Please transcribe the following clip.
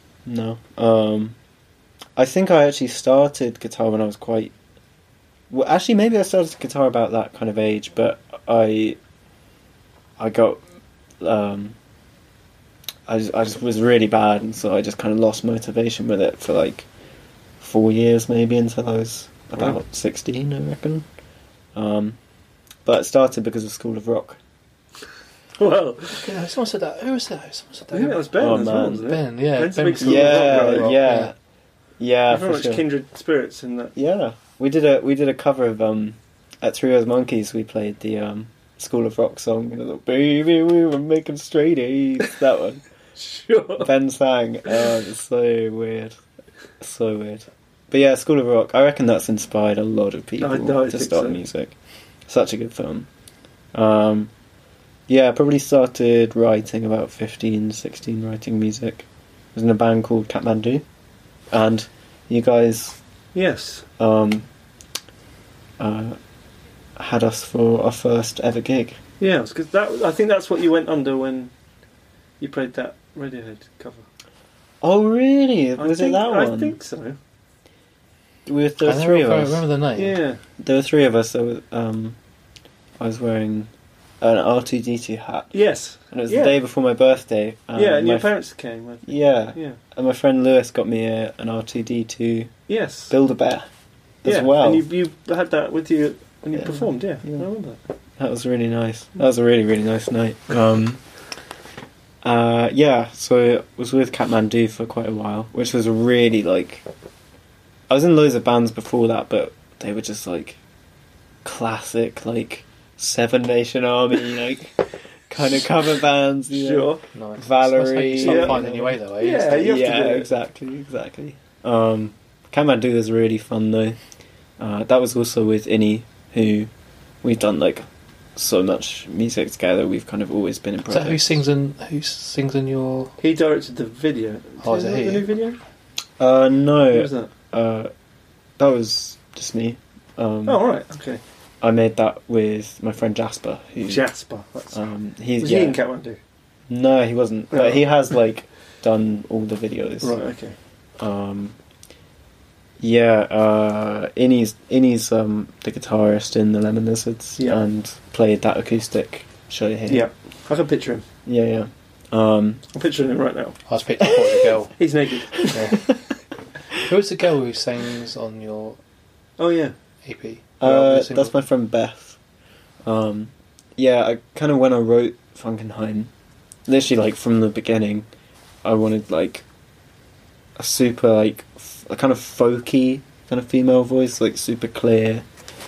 No. Um, I think I actually started guitar when I was quite. Well, actually, maybe I started guitar about that kind of age, but I, I got, um, I just, I just was really bad, and so I just kind of lost motivation with it for like four years, maybe until I was about Wow. sixteen, I reckon. Um, but it started because of School of Rock. well, Yeah, someone said that. Who was that? Someone said I think that that. was Ben Oh, as well, man. wasn't it? Ben, yeah, Ben's Ben big was- School of yeah, Rock, yeah, Rock, yeah, yeah. They're for very much sure. kindred spirits in that. Yeah, we did a we did a cover of um at Three O's Monkeys. We played the um School of Rock song, and it was like, "Baby, we were making straight A's." That one Sure. Ben sang. Oh, it's so weird, so weird. But yeah, School of Rock. I reckon that's inspired a lot of people I- no, I to think start so. music. Such a good film. Um, yeah, I probably started writing about 15, 16, writing music. I was in a band called Kathmandu, and you guys Yes. um, uh, had us for our first ever gig. Yeah, because that I think that's what you went under when you played that Radiohead cover. Oh, really? I Was think, it that I one? think so. There were there were I three of remember, us. I remember the name. Yeah. There were three of us. There were, um, I was wearing an R2D2 hat, Yes. and it was Yeah. the day before my birthday. And yeah, and my your f- parents came. I think. Um, yeah, Yeah. and my friend Lewis got me a, an R2D2 Yes. Build a Bear as yeah. well. And you, you had that with you when you Yeah. performed. Yeah. Yeah. I remember. that. That was really nice. That was a really really nice night. Um, uh, yeah, so I was with Kathmandu for quite a while, which was really like. I was in loads of bands before that, but they were just like classic, like Seven Nation Army, like kind of cover bands. You know? Sure. Nice. That's- That's how Valerie. you start Yeah. finding your way though, eh? Yeah. It's like- you have to yeah, do it. exactly, exactly. Um, Kathmandu was really fun though. Uh, that was also with Innie, who we've done like so much music together. We've kind of always been in Is that who projects. sings in who sings in your? He directed the video. Oh, is Do you it know he? the new video? Uh, Who no, was that? uh, that was just me. Um, Oh, all right. Okay. I made that with my friend Jasper. Who, Jasper. That's, um, he's was yeah. he in Kathmandu? no, he wasn't, Oh. but he has like done all the videos. Right. Okay. Um, yeah, uh, Innie's Innie's um, the guitarist in the Lemon Lizards Yeah. and played that acoustic show here. Yeah. I can picture him. yeah, yeah. Um, I'm picturing him right now. I was picked up for the girl. He's naked. Yeah. who is the girl who sings on your E Oh yeah. EP? uh, that's my friend Beth. Um, yeah, I kind of when I wrote Funkenheim, literally like from the beginning, I wanted like a super like f- a kind of folky kind of female voice, like super clear.